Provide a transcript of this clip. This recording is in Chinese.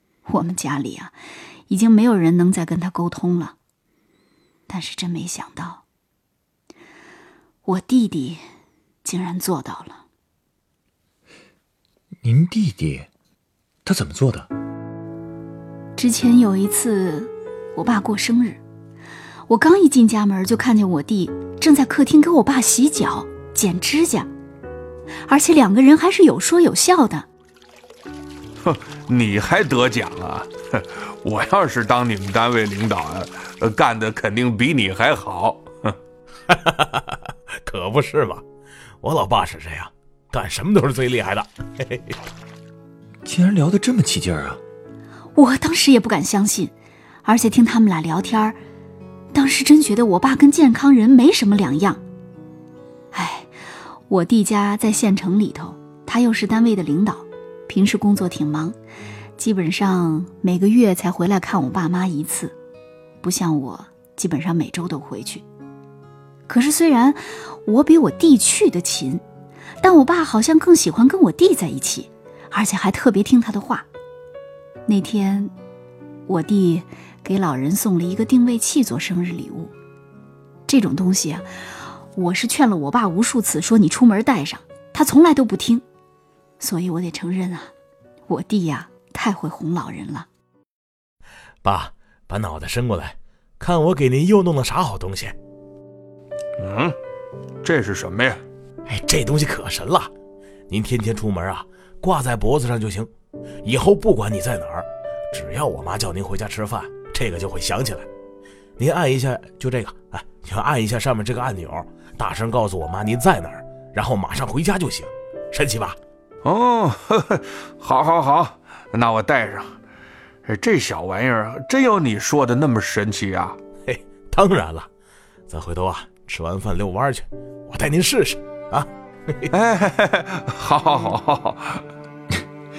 我们家里啊，已经没有人能再跟他沟通了。但是真没想到，我弟弟竟然做到了。您弟弟，他怎么做的？之前有一次，我爸过生日，我刚一进家门，就看见我弟正在客厅给我爸洗脚、剪指甲，而且两个人还是有说有笑的。哼，你还得奖啊？我要是当你们单位领导啊，干的肯定比你还好。可不是嘛，我老爸是这样，干什么都是最厉害的。竟然聊得这么起劲儿啊！我当时也不敢相信，而且听他们俩聊天当时真觉得我爸跟健康人没什么两样。我弟家在县城里头，他又是单位的领导。平时工作挺忙，基本上每个月才回来看我爸妈一次，不像我，基本上每周都回去。可是虽然我比我弟去的勤，但我爸好像更喜欢跟我弟在一起，而且还特别听他的话。那天，我弟给老人送了一个定位器做生日礼物。这种东西啊，我是劝了我爸无数次，说你出门带上，他从来都不听。所以我得承认啊，我弟呀，太会哄老人了。爸，把脑袋伸过来，看我给您又弄了啥好东西。嗯，这是什么呀？哎，这东西可神了，您天天出门啊，挂在脖子上就行。以后不管你在哪儿，只要我妈叫您回家吃饭，这个就会响起来。您按一下，就这个，哎，你按一下上面这个按钮，大声告诉我妈您在哪儿，然后马上回家就行。神奇吧？哦，呵呵，好，好，好，那我带上。这小玩意儿真有你说的那么神奇啊？嘿，当然了，咱回头啊，吃完饭遛弯去，我带您试试啊。哎，好，好，好，好，好。